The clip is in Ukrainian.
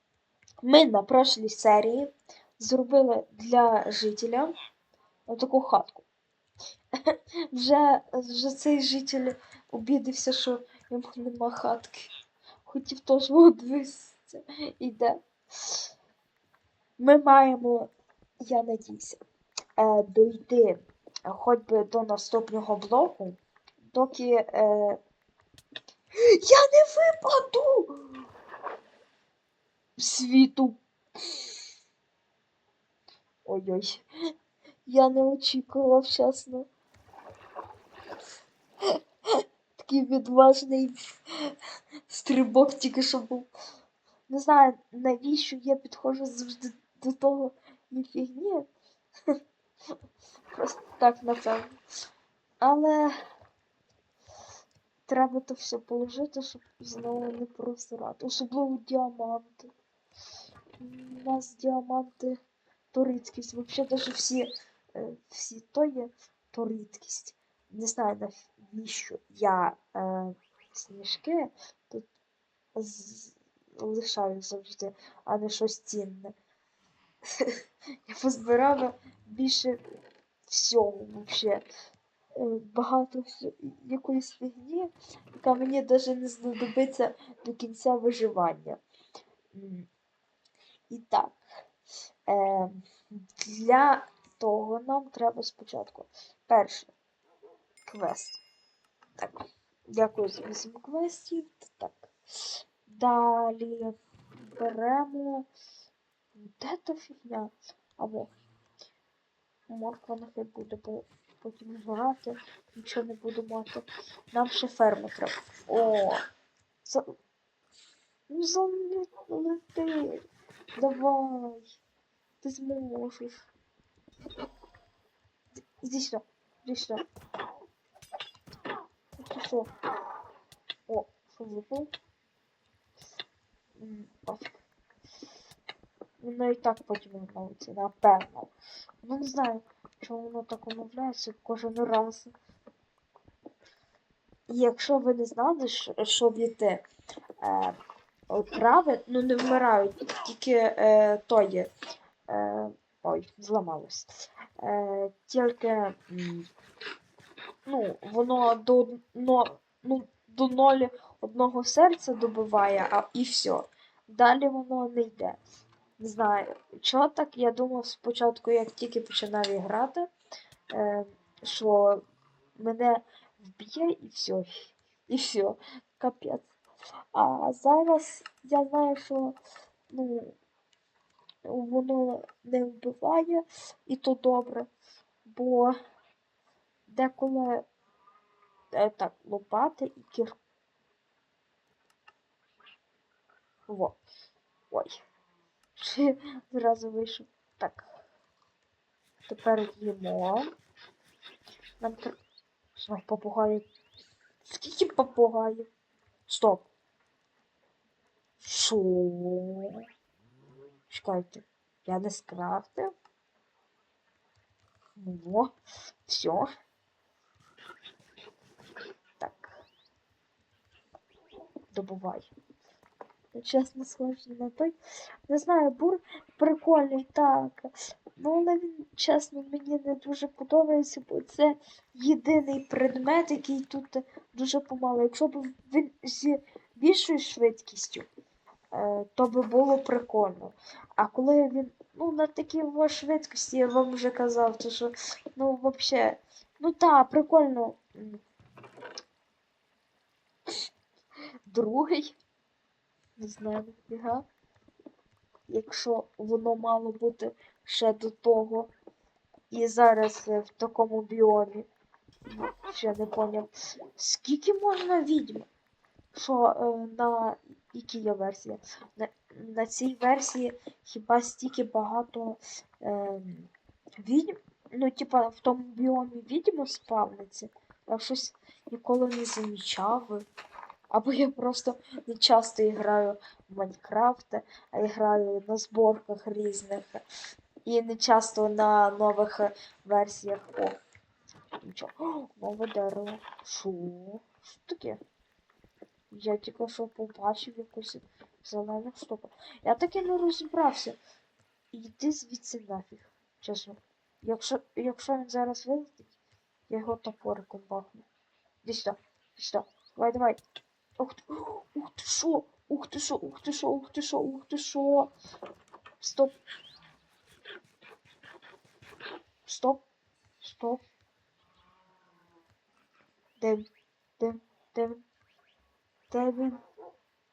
Ми на прошлій серії зробили для жителя отаку хатку. Вже, вже цей житель обідався, що йому нема хатки. Хотів теж одвисся. Іде. Ми маємо, я надіюся, е, дойти хоч би до наступного блоку, доки е... я не випаду світу. Ой-ой, я не очікував, чесно. Такий відважний стрибок тільки що був. Не знаю, навіщо я підходжу завжди до того ні. Просто так, напевно. Але треба то все положити, щоб знову не просирати. Особливо діаманти. У нас діаманти то. Взагалі навіть всі, е, всі то є то. Не знаю навіщо я е, сніжки тут лишаю завжди, а не щось цінне. Я позбирала більше всього вообще. Е, Багато якоїсь фігні, яка мені навіть не знадобиться до кінця виживання. І так, е, для того нам треба спочатку перше квест. Так, дякую за 8 квестів. Так. Далі беремо. Де та фігня? Або морква нехай буде, бо потім збирати, нічого не буду мати. Нам ще ферми треба. О! За... Ну залети. Давай. Ти зможеш. Іди сюди. Іди сюди. Що? О, що випав? Воно і так потім відновиться, напевно. Ну не знаю, чому воно так оновляється кожен раз. Якщо ви не знали, що- б'єте е, прави, ну не вмирають, тільки е, то є. Е, ой, зламалось. Е, тільки ну, воно до, но, ну, до нолі одного серця добиває, а і все. Далі воно не йде. Не знаю, чого так. Я думав спочатку, як тільки починав грати, е, що мене вб'є і все. І все. Капець. А зараз я знаю, що ну, воно не вбиває, і то добре. Бо деколи е, так, лопати і кір. Во. Ой. Ще зразу вийшов. Так. Тепер їмо. Нам треба. Знов попугаю. Скільки попугаїв? Стоп. Шо? Чекайте. Я не скрафтив. Во. Все. Так. Добувай. Чесно схожий на той. Не знаю, бур прикольний, так. Ну, але він, чесно, мені не дуже подобається, бо це єдиний предмет, який тут дуже помало. Якщо б він зі більшою швидкістю, е, то би було прикольно. А коли він ну, на такій швидкості, я вам вже казав, то що, ну, взагалі, ну так, прикольно. Другий. Не знаю, нафіга. Якщо воно мало бути ще до того. І зараз е, в такому біомі. Ну, Ще не поняв. Скільки можна відьм? Що е, на якій є версія? На, на цій версії хіба стільки багато е, відьм? Ну, типа в тому біомі відьми спавниться. Я щось ніколи не замічав. Або я просто не часто граю в Майнкрафт, а граю на зборках різних. І не часто на нових версіях. О. Нічого. Нове дерево. Шо? Що таке? Я тільки що побачив якусь зелену штуку. Я таки не розібрався. Йди звідси нафіг. Чесно. Якщо, якщо він зараз вилетить, я його топориком бахну. Іди сюди. Давай, давай. Ух ти, ух ти шо, ух ти шо, ух ти шо, ух ти шо, ух ти шо. Стоп. Стоп. Стоп. Де він? Де він? Де він? Де він?